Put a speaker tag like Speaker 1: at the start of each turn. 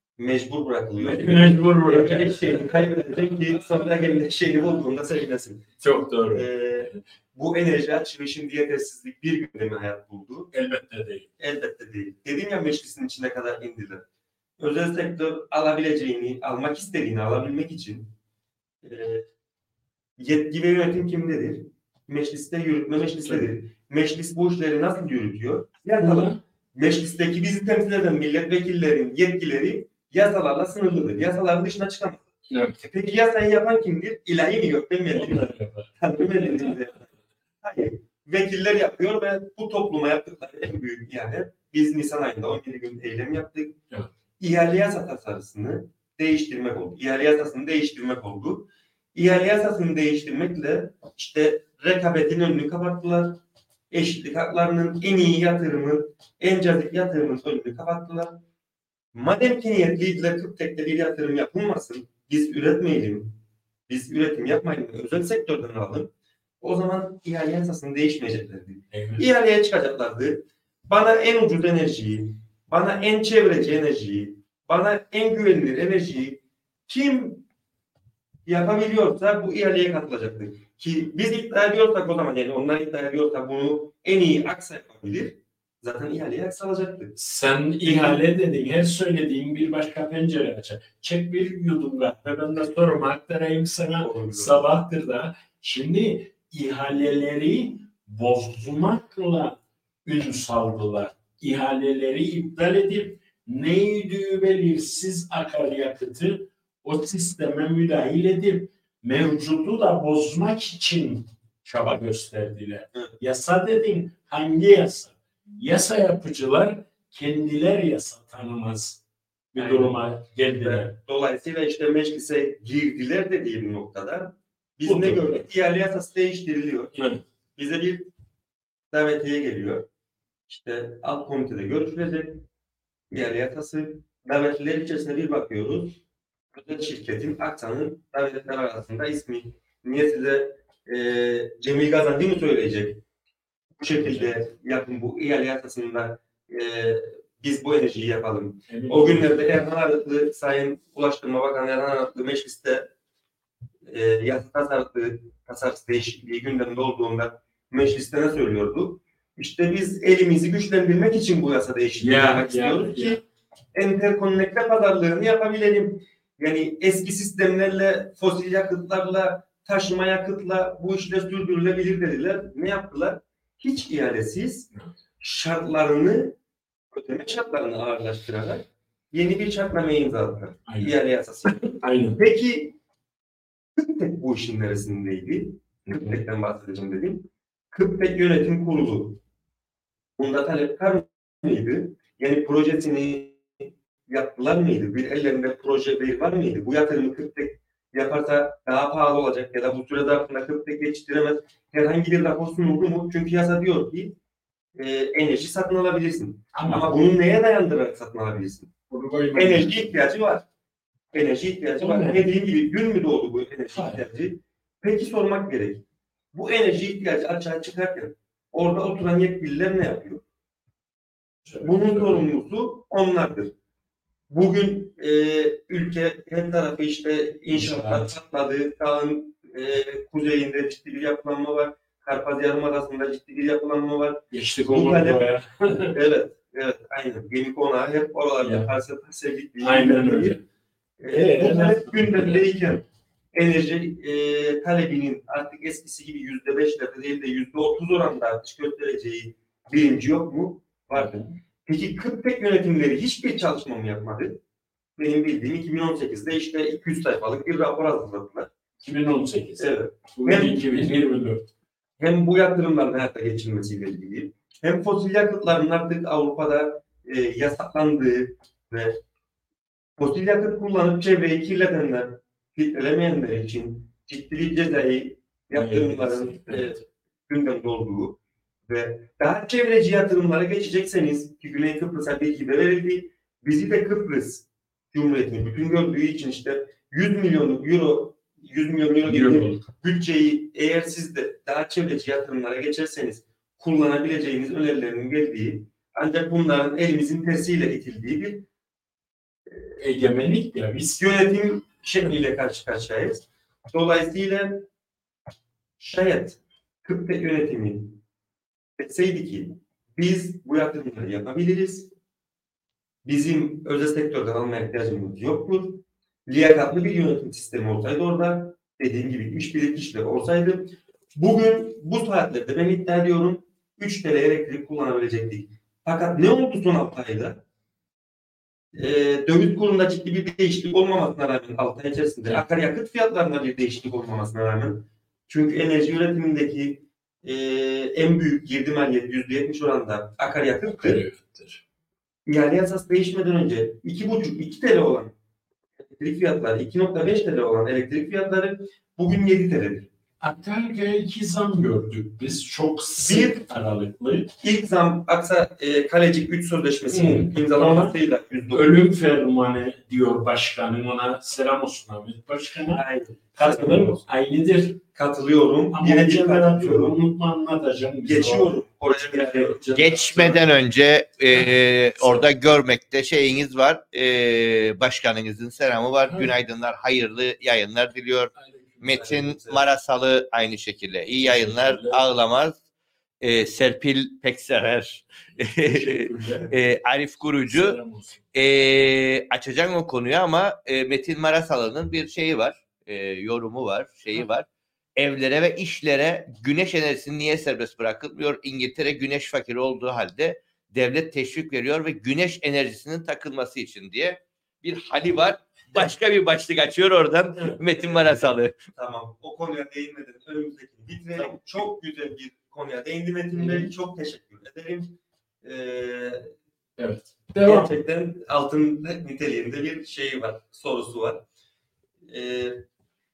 Speaker 1: Mecbur bırakılıyor.
Speaker 2: Mecbur
Speaker 1: Böyle
Speaker 2: bırakacağız.
Speaker 1: şeyini kaybedecek ki sonra gelin şeyini bulduğunda sevinesin.
Speaker 2: Çok doğru.
Speaker 1: Ee, bu enerji açığı şimdi yetersizlik bir günde mi hayat buldu?
Speaker 2: Elbette değil.
Speaker 1: Elbette değil. Dedim ya meclisin içine kadar indiler. Özel sektör alabileceğini, almak istediğini alabilmek için e, yetki ve yönetim kimdedir? Mecliste yürütme meclistedir. Meclis bu işleri nasıl yürütüyor? Yasalar. Meclisteki bizi temsil eden milletvekillerin yetkileri yasalarla sınırlıdır. Yasaların dışına çıkamaz.
Speaker 2: Evet.
Speaker 1: Peki yasayı yapan kimdir? İlahi mi mi?
Speaker 2: yapar.
Speaker 1: Tanrı belirledi. Hayır. Vekiller yapıyor ve bu topluma yaptıkları en büyük yani biz Nisan ayında 17 gün eylem yaptık.
Speaker 2: Evet.
Speaker 1: İhale yasa tasarısını değiştirmek oldu. İhale yasasını değiştirmek oldu. İhale yasasını değiştirmekle işte rekabetin önünü kapattılar. Eşitlik haklarının en iyi yatırımı, en cazip yatırımın önünü kapattılar. Madem ki niyetliydiler Kırktek'te bir yatırım yapılmasın, biz üretmeyelim, biz üretim yapmayalım, özel sektörden alalım. O zaman ihale yasasını değişmeyeceklerdi.
Speaker 2: Evet.
Speaker 1: İhaleye çıkacaklardı. Bana en ucuz enerjiyi, bana en çevreci enerjiyi, bana en güvenilir enerjiyi kim yapabiliyorsa bu ihaleye katılacaktır. Ki biz iddia ediyorsak o zaman yani onlar iddia ediyorsa bunu en iyi Aksa yapabilir. Zaten ihaleye Aksa alacaktı.
Speaker 2: Sen ihale dedin, her söylediğin bir başka pencere açar. Çek bir yudum kahve, ben de sorumu aktarayım sana. Sabahtır da. Şimdi ihaleleri bozmakla ün saldılar. İhaleleri iptal edip neydi belirsiz akaryakıtı o sisteme müdahil edip mevcudu da bozmak için çaba gösterdiler. Yasa dedin hangi yasa? Yasa yapıcılar kendiler yasa tanımaz bir
Speaker 1: Aynen.
Speaker 2: duruma geldiler.
Speaker 1: Dolayısıyla işte meclise girdiler dediği bir noktada biz
Speaker 2: Budur.
Speaker 1: ne gördük? İhale yasası değiştiriliyor.
Speaker 2: Evet.
Speaker 1: Bize bir davetiye geliyor. İşte alt komitede görüşülecek. İhale yasası. Davetliler içerisinde bir bakıyoruz. Özel şirketin Aksa'nın davetliler arasında ismi. Niye size e, Cemil Gazandi mi söyleyecek? Bu şekilde yapın bu ihale yasasında e, biz bu enerjiyi yapalım.
Speaker 2: Emin
Speaker 1: O günlerde Erhan Arıklı, Sayın Ulaştırma Bakanı Erhan Arıklı mecliste e, yasa tasarısı, tasarısı değişikliği gündemde olduğunda mecliste ne söylüyordu? İşte biz elimizi güçlendirmek için bu yasa değişikliği
Speaker 2: Ya,
Speaker 1: yapmak
Speaker 2: ya,
Speaker 1: istiyoruz
Speaker 2: ya.
Speaker 1: ki enterkonnekte pazarlığını yapabilelim. Yani eski sistemlerle, fosil yakıtlarla, taşıma yakıtla bu işler sürdürülebilir dediler. Ne yaptılar? Hiç ihalesiz şartlarını, ödeme şartlarını ağırlaştırarak yeni bir şartnameye imzaladılar. İhale yasası.
Speaker 2: Aynen.
Speaker 1: Peki Kıptek bu işin neresindeydi? Kıptek'ten bahsedeceğim dedim. Kıptek Yönetim Kurulu. Bunda talepkar mıydı? Yani projesini yaptılar mıydı? Bir ellerinde proje bir var mıydı? Bu yatırımı Kıptek yaparsa daha pahalı olacak ya da bu süre zarfında Kıptek yetiştiremez. Herhangi bir rapor sunuldu mu? Çünkü yasa diyor ki e, enerji satın alabilirsin.
Speaker 2: Ama,
Speaker 1: Ama bunu neye dayandırarak satın alabilirsin? Enerji ihtiyacı var. Enerji ihtiyacı var.
Speaker 2: Evet.
Speaker 1: Dediğim gibi gün mü doğdu bu enerji
Speaker 2: Hayır.
Speaker 1: ihtiyacı? Peki sormak gerek. Bu enerji ihtiyacı açığa çıkarken orada oturan yetkililer ne yapıyor? Bunun sorumlusu onlardır. Bugün e, ülke her tarafı işte inşaatlar
Speaker 2: Evet.
Speaker 1: patladı. Dağın e, kuzeyinde ciddi bir yapılanma var. Karpaz Yarımadası'nda ciddi bir yapılanma var.
Speaker 2: Geçtik
Speaker 1: Bu
Speaker 2: olur buraya.
Speaker 1: evet, evet, aynen. Gemi konağı hep oralarda
Speaker 2: Evet.
Speaker 1: parsel parsel gittiği
Speaker 2: Aynen öyle.
Speaker 1: E, bunlar
Speaker 2: Evet.
Speaker 1: hep gündemdeyken enerji e, talebinin artık eskisi gibi yüzde beşlerde değil de yüzde otuz oranında artış göstereceği bilinci yok mu? Var. Peki Kıptek yönetimleri hiçbir çalışma mı yapmadı? Benim bildiğim 2018'de işte 200 sayfalık bir rapor hazırladılar.
Speaker 2: 2018.
Speaker 1: Evet.
Speaker 2: Bugün
Speaker 1: Hem-
Speaker 2: 2024.
Speaker 1: Hem bu yatırımların hayata geçirilmesiyle ilgili hem fosil yakıtların artık Avrupa'da e, yasaklandığı ve fosil yakıt kullanıp çevreyi kirletenler, filtrelemeyenler için ciddi cezai yatırımların
Speaker 2: Evet.
Speaker 1: e, gündemde olduğu ve daha çevreci yatırımlara geçecekseniz ki Güney Kıbrıs'a bilgi de verildi. Bizi de Kıbrıs Cumhuriyeti'ni bütün gördüğü için işte 100 milyon euro 100 milyon euro gibi bütçeyi eğer siz de daha çevreci yatırımlara geçerseniz kullanabileceğiniz önerilerinin geldiği ancak bunların elimizin tersiyle itildiği bir
Speaker 2: Egemenlik ya biz
Speaker 1: yönetim şekliyle karşı karşıyayız. Dolayısıyla şayet Kıbrıs yönetimi etseydi ki biz bu yatırımları yapabiliriz. Bizim özel sektörden almaya ihtiyacımız yoktur. Liyakatlı bir yönetim sistemi olsaydı orada dediğim gibi iş birikişleri olsaydı bugün bu saatlerde ben iddia ediyorum 3 TL elektrik kullanabilecektik. Fakat ne oldu son 6 ayda? E, döviz kurunda ciddi bir değişiklik olmamasına rağmen 6 ay içerisinde akaryakıt fiyatlarında bir değişiklik olmamasına rağmen çünkü enerji üretimindeki e, en büyük girdi maliyet %70 oranında akaryakıttır.
Speaker 2: görüyordur.
Speaker 1: İhale yasası değişmeden önce 2,5-2 TL olan elektrik fiyatları, 2.5 TL olan elektrik fiyatları bugün 7 TL'dir.
Speaker 2: Akarya iki zam gördük biz. Çok
Speaker 1: Bir-
Speaker 2: sık aralıklı.
Speaker 1: İlk zam Aksa e, Kalecik 3 sözleşmesinin
Speaker 2: Hı.
Speaker 1: imzalanmasıyla %10.
Speaker 2: Ölüm fermanı diyor başkanım ona selam olsun Ahmet Başkan'a.
Speaker 1: Aynen.
Speaker 2: Katılır Aynıdır.
Speaker 1: Katılıyorum.
Speaker 2: Ama
Speaker 1: Yine bir
Speaker 2: ben atıyorum. Unutma anlatacağım.
Speaker 1: Geçiyorum. Oraya bir
Speaker 3: Geçmeden önce e, orada görmekte şeyiniz var. E, başkanınızın selamı var. Günaydınlar, hayırlı yayınlar diliyor. Metin. Marasalı aynı şekilde. İyi yayınlar, ağlamaz. E, Serpil Peksever, e, Arif
Speaker 2: olsun.
Speaker 3: E, açacağım o konuyu ama e, Metin Marasalı'nın bir şeyi var. E, yorumu var, şeyi var. Evlere ve işlere güneş enerjisi niye serbest bırakılmıyor? İngiltere güneş fakiri olduğu halde devlet teşvik veriyor ve güneş enerjisinin takılması için diye bir hali var. Başka bir başlık açıyor oradan
Speaker 2: Evet.
Speaker 3: Metin Marasalı.
Speaker 1: Tamam. O konuya değinmeden önümüzdeki bitirelim. Çok güzel bir konuya değindi Metin Bey. Çok teşekkür ederim. Ee,
Speaker 2: Devam.
Speaker 1: gerçekten altın niteliğinde bir şeyi var. Sorusu var. Ee,